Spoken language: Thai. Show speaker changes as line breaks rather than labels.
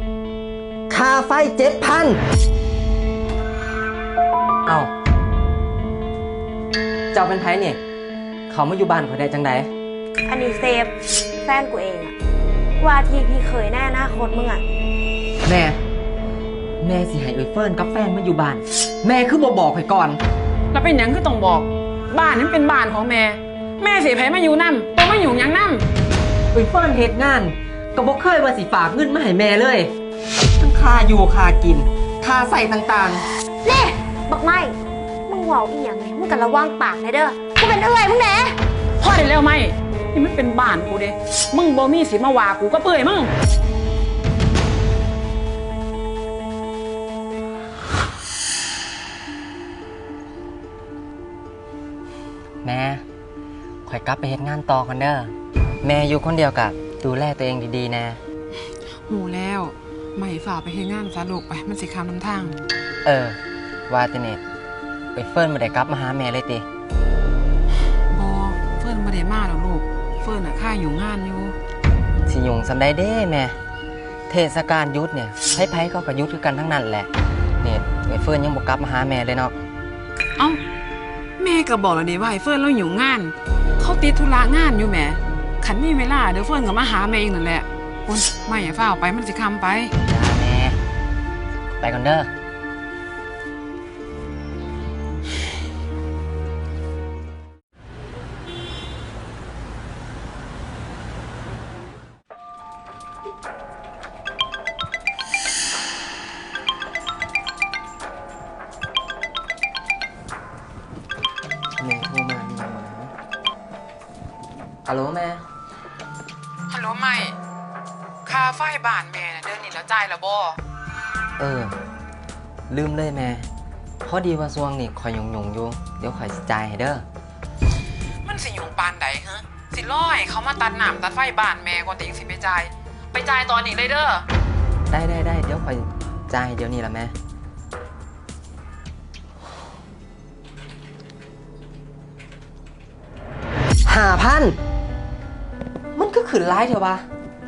ค่าไฟเจ็ดพันเอาเจ้าเป็นไผเนี่ย เขามาอยู่บ้านเขาได้จังได
อันนี้เซฟ แฟนกูเองอะว่าที่พี่เคยแน่อนาคตมึงอะ
แม่ แม่สิให้เอ้ยเฟิร์นกับแฟนมาอยู่บ้าน แม่คือบ่บอกให้ก่อน
แล้วเป็นหยังคือต้องบอก บ้านนั้นเป็นบ้านของแม่ แม่เสียไผมาอยู่นำตัวมาอยู่หยังนำ
เอ้ยเฟิร์นเฮ็ดงาน ก็บ่เคยว่าสิฝากเงินมาให้แม่เลยทั้ง ค่าอยู่ค่ากิน ค่าใส่ต่าง
เน่บอกไม่ มึงเว่าอีหยังไงมึงกันระวังปากนะเด้อกูเป็นเอื้อยมึงแหน่
พ่อได้แล้วไหมนี่มันเป็นบ้านกูเด้มึงบ่มีสิทธิ์มาว่ากูก็เปื่อยมึง
ๆ แม่ข่อยกลับไปเฮ็ดงานต่อกันเด้อแม่อยู่คนเดียวกับดูแลตัวเองดีๆนะ
หูแล้ว ไม่ฝ่าไปเฮ็ดงานซะลูกไปมันสิคำนำทาง
เออ ว่าแต่เน็ตเอ้ยเฟิร์นบ่ได้กลับมาหาแม่เลยติ
บอเฟิร์นมาได้มาหรอกลูก เฟิร์นอะค่าอยู่งานอยู่
สิยุงสำได้เด้แม่ เทศกาลหยุดเนี่ยไผๆเขาก็หยุดคือกันทั้งนั้นแหละเนี่ยเอ้ยเฟิร์นยังบ่กลับมาหาแม่เลยเนาะ
เอ้าแม่ก็บอกแล้วดิว่าให้เฟิร์นเราอยู่งาน เขาติดธุระงานอยู่แหมขันมีเวลาเดี๋ยวเฟิร์นก็มาหาแม่เองนั่นแหละ คุณไม่อย่าฝ้าวไปมันสิคำไป
จ้าแม่ไปก่อนเด้อแม่โทรมามีหมาฮัลโหลแม่
ไฟบ้านแม่น่ะเดือนนี้แล้วจ่ายแล้วบ่
เออ ลืมเลยแม่พอดีว่าซวงนี่คอยยงยงๆอยู่เดี๋ยวคอยสิจ่ายให้เด้อ
มันสิอยู่ปานใดฮะสิร้อยเขามาตัดน้ำตัดไฟบ้านแม่ก่อนติงสิไปจ่ายไปจ่ายตอนนี้เลยเด้อ
ได้ได้ได้เดี๋ยวคอยจ่ายให้เดี๋ยวนี้ละแม่ห้าพันมันก็ขึ้นร้ายเถอะวะ